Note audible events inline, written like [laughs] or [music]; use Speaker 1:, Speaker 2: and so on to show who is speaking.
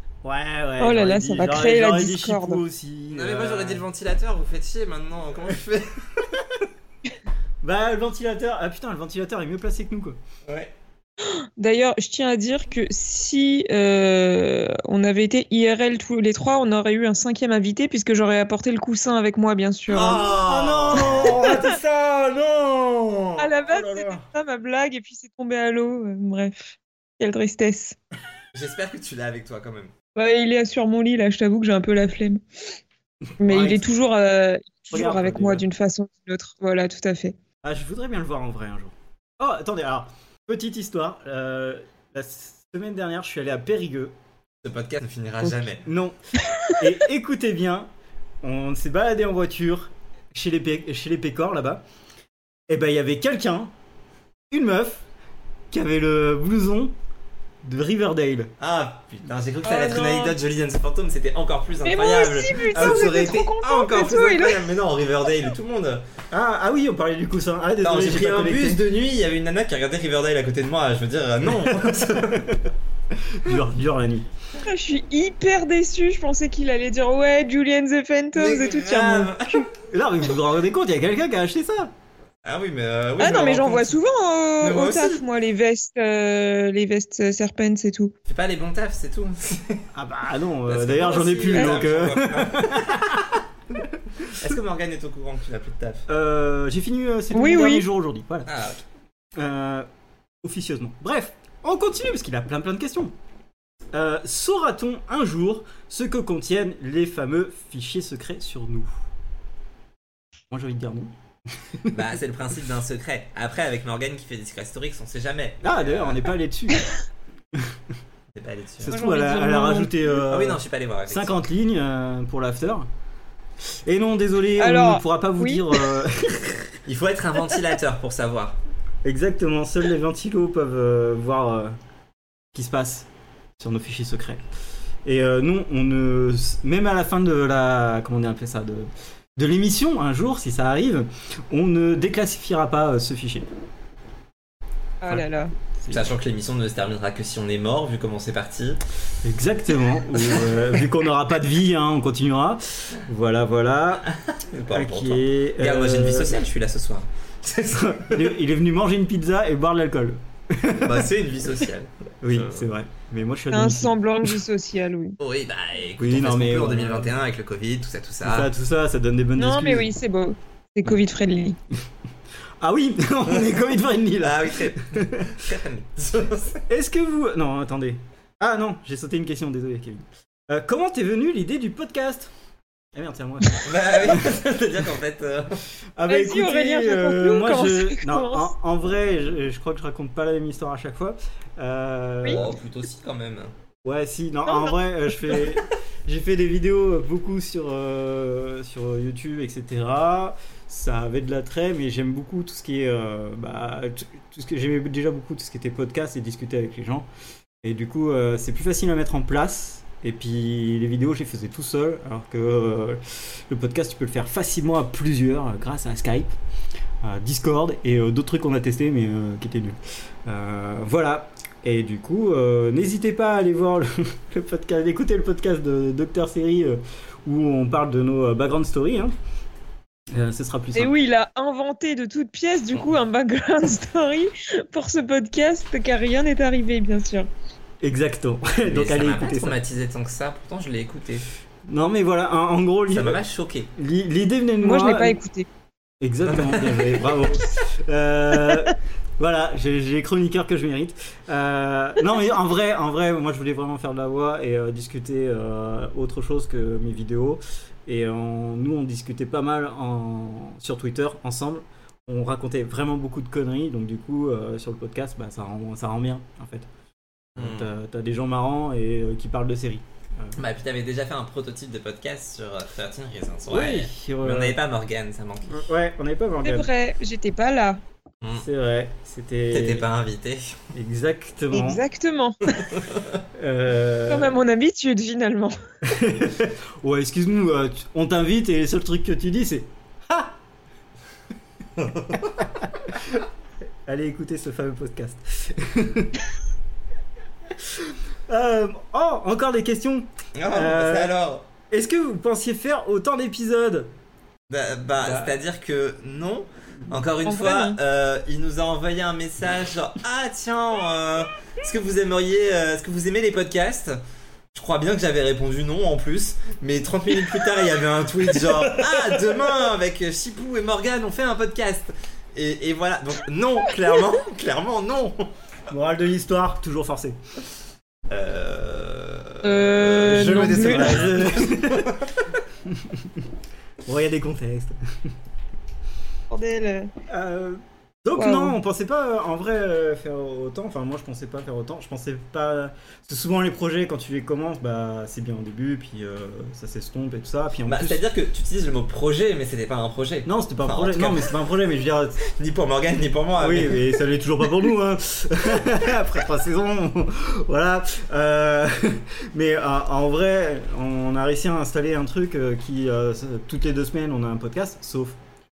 Speaker 1: Ouais, ouais.
Speaker 2: Oh là
Speaker 1: j'aurais
Speaker 2: là,
Speaker 1: dit-
Speaker 2: ça va
Speaker 1: j'aurais-
Speaker 2: créer la
Speaker 1: j'aurais dit
Speaker 2: discorde.
Speaker 1: Chipou aussi.
Speaker 3: non, mais moi
Speaker 1: euh,
Speaker 3: j'aurais dit le ventilateur, vous faites chier maintenant, comment je fais
Speaker 1: Bah le ventilateur, ah putain le ventilateur est mieux placé que nous quoi.
Speaker 3: Ouais.
Speaker 2: D'ailleurs, je tiens à dire que si euh, on avait été IRL tous les trois, on aurait eu un cinquième invité, puisque j'aurais apporté le coussin avec moi, bien
Speaker 3: Ah,
Speaker 2: sûr.
Speaker 1: Ah,
Speaker 2: hein.
Speaker 1: non,
Speaker 2: Oh,
Speaker 3: [laughs]
Speaker 1: raté ça, non.
Speaker 2: À la base,
Speaker 1: Oh là là.
Speaker 2: c'était ça ma blague, et puis c'est tombé à l'eau. Euh, Bref, quelle tristesse.
Speaker 3: J'espère que tu l'as avec toi quand même.
Speaker 2: Ouais, il est sur mon lit, là, je t'avoue que j'ai un peu la flemme. Mais
Speaker 1: Ouais,
Speaker 2: il est toujours, euh, toujours
Speaker 1: Regarde,
Speaker 2: avec
Speaker 1: déjà.
Speaker 2: moi d'une façon ou d'une autre. Voilà, tout à fait.
Speaker 1: Ah je voudrais bien le voir en vrai un jour. Oh attendez alors petite histoire. euh, la semaine dernière je suis allé à Périgueux.
Speaker 3: Ce podcast ne finira
Speaker 2: Ok.
Speaker 3: jamais.
Speaker 2: [laughs]
Speaker 1: Non. Et écoutez bien, on s'est baladé en voiture chez les Pé- chez les Pécors là-bas. Et ben il y avait quelqu'un, une meuf, qui avait le blouson de Riverdale.
Speaker 3: Ah putain, j'ai cru que ça allait
Speaker 2: Oh
Speaker 3: être une
Speaker 2: non.
Speaker 3: anecdote Jolie and the Phantom, c'était encore plus
Speaker 2: Mais moi
Speaker 3: incroyable.
Speaker 2: aussi,
Speaker 3: Ah,
Speaker 2: putain,
Speaker 3: ça aurait
Speaker 2: j'étais trop
Speaker 3: été
Speaker 2: contente et
Speaker 3: encore plus
Speaker 2: tout. et là-
Speaker 3: incroyable. Mais non, Riverdale, tout le monde.
Speaker 1: Ah ah oui on parlait du coussin. Ah
Speaker 3: Non,
Speaker 1: désolé
Speaker 3: j'ai pris
Speaker 1: pas
Speaker 3: un
Speaker 1: connecté.
Speaker 3: bus de nuit, il y avait une nana qui regardait Riverdale à côté de moi. Je veux dire,
Speaker 2: [laughs]
Speaker 3: euh, non.
Speaker 1: Dur dur la nuit.
Speaker 2: Ah, Je suis hyper déçue. Je pensais qu'il allait dire ouais, Julian the Phantoms
Speaker 3: Mais
Speaker 2: et tout. Tiens,
Speaker 3: grave.
Speaker 1: Non, mais vous vous rendez compte, il y a quelqu'un qui a acheté ça.
Speaker 3: Ah oui, mais. euh, oui,
Speaker 2: ah
Speaker 3: je
Speaker 2: non,
Speaker 3: me
Speaker 2: mais
Speaker 3: rends
Speaker 2: j'en
Speaker 3: compte.
Speaker 2: vois souvent
Speaker 3: Mais
Speaker 2: euh,
Speaker 3: moi
Speaker 2: au
Speaker 3: aussi.
Speaker 2: taf, moi, les vestes, euh, les vestes euh, serpents et tout.
Speaker 3: Fais pas les bons tafs,
Speaker 2: [laughs]
Speaker 3: c'est tout.
Speaker 1: Ah bah non, euh,
Speaker 3: Parce que
Speaker 1: d'ailleurs
Speaker 3: moi
Speaker 1: j'en ai
Speaker 3: aussi,
Speaker 1: plus,
Speaker 3: euh,
Speaker 1: donc... euh,
Speaker 3: Est-ce que Morgane est au courant que tu n'as plus de taf
Speaker 1: euh, j'ai fini, euh, c'est le
Speaker 2: Oui, oui.
Speaker 1: dernier jour aujourd'hui, voilà.
Speaker 3: Ah,
Speaker 1: Euh, officieusement. Bref, on continue, parce qu'il a plein plein de questions. Euh, Saura-t-on un jour ce que contiennent les fameux fichiers secrets sur nous Moi j'ai envie de dire non.
Speaker 3: bah, c'est le principe d'un secret. Après, avec Morgan qui fait des secrets historiques, on sait jamais.
Speaker 1: Ah, d'ailleurs, on n'est pas allé dessus.
Speaker 3: C'est pas allé dessus. hein.
Speaker 1: Ça se trouve,
Speaker 2: Moi, j'ai
Speaker 1: elle
Speaker 2: envie de
Speaker 1: a,
Speaker 2: dire
Speaker 1: elle a
Speaker 2: non.
Speaker 1: rajouté euh,
Speaker 3: Ah oui, non, je suis pas allé voir. effectivement.
Speaker 1: 50 lignes euh, pour l'after. Et non, désolé, on
Speaker 2: Alors,
Speaker 1: ne pourra pas vous
Speaker 2: oui.
Speaker 1: dire euh, [laughs]
Speaker 3: Il faut être un ventilateur pour savoir.
Speaker 1: exactement. Seuls les ventilos peuvent euh, voir euh, ce qui se passe sur nos fichiers secrets. Et euh, non, on ne. Même à la fin de la. Comment on appelle ça De, de l'émission, un jour, si ça arrive, on ne déclassifiera pas euh, ce fichier.
Speaker 2: Ah là là.
Speaker 3: Sachant que l'émission ne se terminera que si on est mort, vu comment c'est parti.
Speaker 1: Exactement. Ou,
Speaker 3: [laughs]
Speaker 1: euh, vu qu'on n'aura pas de vie, hein, on continuera. Voilà, voilà.
Speaker 3: Pas
Speaker 1: Ok,
Speaker 3: important. Regarde, moi j'ai une vie
Speaker 1: euh,
Speaker 3: sociale, je suis là
Speaker 1: [laughs]
Speaker 3: ce soir.
Speaker 1: il est- il est venu manger une pizza et boire de l'alcool.
Speaker 3: bah, c'est une vie sociale.
Speaker 1: Oui,
Speaker 3: Euh.
Speaker 1: c'est vrai. Mais moi, je suis à
Speaker 2: Un
Speaker 1: domicile.
Speaker 2: semblant de vie sociale, oui.
Speaker 3: Oui, bah écoute,
Speaker 1: Oui,
Speaker 3: on fait
Speaker 1: non,
Speaker 3: ce qu'on
Speaker 1: mais
Speaker 3: peut en
Speaker 1: voilà.
Speaker 3: 2021 avec le Covid, tout ça, tout
Speaker 1: Tout ça,
Speaker 3: ça.
Speaker 1: tout ça, ça donne des bonnes
Speaker 2: Non, mais
Speaker 1: excuses.
Speaker 2: oui, c'est beau. C'est Covid friendly.
Speaker 1: Ah oui, [laughs] on est Covid friendly là.
Speaker 3: Ah oui,
Speaker 1: [laughs]
Speaker 3: très. très fameux.
Speaker 1: Est-ce que vous Non, attendez. Ah non, j'ai sauté une question, désolé Kevin. Euh, comment t'es venue l'idée du podcast Ah merde, c'est
Speaker 2: [laughs]
Speaker 1: à moi.
Speaker 3: bah
Speaker 1: [laughs]
Speaker 3: oui, c'est-à-dire qu'en fait. euh,
Speaker 1: Ah
Speaker 2: Vas-y, Aurélien, raconte-nous
Speaker 1: moi
Speaker 2: comment ça
Speaker 1: je non, en,
Speaker 2: commence.
Speaker 1: en vrai, je, je crois que je raconte pas la même histoire à chaque fois. Euh,
Speaker 3: Oh, plutôt si quand
Speaker 1: [laughs]
Speaker 3: même.
Speaker 1: Ouais, si, non,
Speaker 2: Non,
Speaker 1: en
Speaker 2: non.
Speaker 1: vrai, euh, je
Speaker 2: [laughs]
Speaker 1: fais. J'ai fait des vidéos euh, beaucoup sur, euh, sur YouTube, etc. Ça avait de l'attrait, mais j'aime beaucoup tout ce qui est. euh, bah, tout tout ce que j'aimais déjà beaucoup tout ce qui était podcast et discuter avec les gens. Et du coup, euh, c'est plus facile à mettre en place. Et puis les vidéos, je les faisais tout seul, alors que euh, le podcast, tu peux le faire facilement à plusieurs euh, grâce à Skype, à Discord et euh, d'autres trucs qu'on a testés, mais euh, qui étaient nuls. Euh, voilà. Et du coup, euh, n'hésitez pas à aller voir le, [laughs] le podcast, écouter le podcast de Docteur Série euh, où on parle de nos euh, background stories. hein. Euh, ce sera plus
Speaker 2: Et
Speaker 1: simple.
Speaker 2: oui, il a inventé de toutes pièces, du coup, un background [laughs] story pour ce podcast, car rien n'est arrivé, bien sûr.
Speaker 1: Exactement. [laughs] Donc
Speaker 3: Mais ça
Speaker 1: allez
Speaker 3: m'a pas
Speaker 1: écouter ça.
Speaker 3: traumatisé tant que ça, pourtant je l'ai écouté.
Speaker 1: Non mais voilà, en, en gros,
Speaker 3: Ça m'a
Speaker 1: l'i-
Speaker 3: pas choqué.
Speaker 1: l'i- l'idée venait de
Speaker 2: Moi,
Speaker 1: moi.
Speaker 2: je l'ai pas écouté.
Speaker 3: [laughs]
Speaker 1: Exactement, bien joué, bravo. Euh, voilà, j'ai j'ai les chroniqueurs que je mérite. Euh, non, mais en vrai, en vrai, moi je voulais vraiment faire de la voix et euh, discuter euh, autre chose que mes vidéos. Et on- nous, on discutait pas mal en, sur Twitter ensemble. On racontait vraiment beaucoup de conneries, donc du coup, euh, sur le podcast, bah, ça, rend, ça rend bien en fait.
Speaker 3: Hmm.
Speaker 1: T'as- T'as des gens marrants et euh, qui parlent de séries.
Speaker 3: Bah, puis t'avais déjà fait un prototype de podcast sur euh, 13 Reasons.
Speaker 1: Oui,
Speaker 3: Ouais.
Speaker 1: euh,
Speaker 3: Mais on n'avait pas Morgane, ça manquait.
Speaker 1: ouais, on n'avait pas
Speaker 2: C'est
Speaker 1: Morgane.
Speaker 2: vrai, j'étais pas là.
Speaker 1: Mm. C'est vrai, c'était.
Speaker 3: T'étais pas invité.
Speaker 1: Exactement.
Speaker 2: Exactement.
Speaker 1: Euh,
Speaker 2: Comme à mon habitude, finalement.
Speaker 1: ouais, excuse-nous, euh, tu- on t'invite et le seul truc que tu dis c'est Ah [laughs] Allez écouter ce fameux podcast. [laughs] Euh, oh, encore des questions.
Speaker 3: Oh,
Speaker 1: Euh,
Speaker 3: c'est alors
Speaker 1: Est-ce que vous pensiez faire autant d'épisodes
Speaker 3: Bah, bah,
Speaker 1: Bah.
Speaker 3: c'est-à-dire que non. Encore une
Speaker 2: En vrai,
Speaker 3: fois,
Speaker 2: non.
Speaker 3: euh, il nous a envoyé un message genre ah tiens, euh, est-ce que vous aimeriez, euh, est-ce que vous aimez les podcasts Je crois bien que j'avais répondu non en plus, mais 30 minutes plus tard, il y avait un tweet genre ah demain avec Chipou et Morgan on fait un podcast. Et, et voilà, donc non, clairement, [laughs] clairement non.
Speaker 1: Morale de l'histoire, toujours forcé.
Speaker 3: Euh...
Speaker 2: Euh,
Speaker 3: je
Speaker 2: non
Speaker 3: me
Speaker 2: plus.
Speaker 3: désolé.
Speaker 1: Voilà, je- [laughs] bon, il y a des contextes.
Speaker 2: Bordel.
Speaker 1: Euh, donc
Speaker 2: Wow.
Speaker 1: non, on pensait pas euh, en vrai euh, faire autant. Enfin moi je pensais pas faire autant. Je pensais pas. Parce que souvent les projets quand tu les commences, bah c'est bien au début, puis euh, ça s'estompe et tout ça. Puis en
Speaker 3: Bah,
Speaker 1: plus-
Speaker 3: c'est-à-dire que tu utilises le mot projet, mais c'était pas un projet.
Speaker 1: Non, c'était pas un
Speaker 3: Enfin, en
Speaker 1: projet.
Speaker 3: tout cas-
Speaker 1: Non, mais c'est pas un projet. Mais je veux dire,
Speaker 3: Ni pour Morgan, ni pour moi.
Speaker 1: oui,
Speaker 3: mais-
Speaker 1: mais ça l'est toujours pas pour nous. Hein. [laughs] Après trois saisons, [laughs] voilà. Euh, [laughs] mais euh, en vrai, on a réussi à installer un truc euh, qui euh, toutes les deux semaines on a un podcast, sauf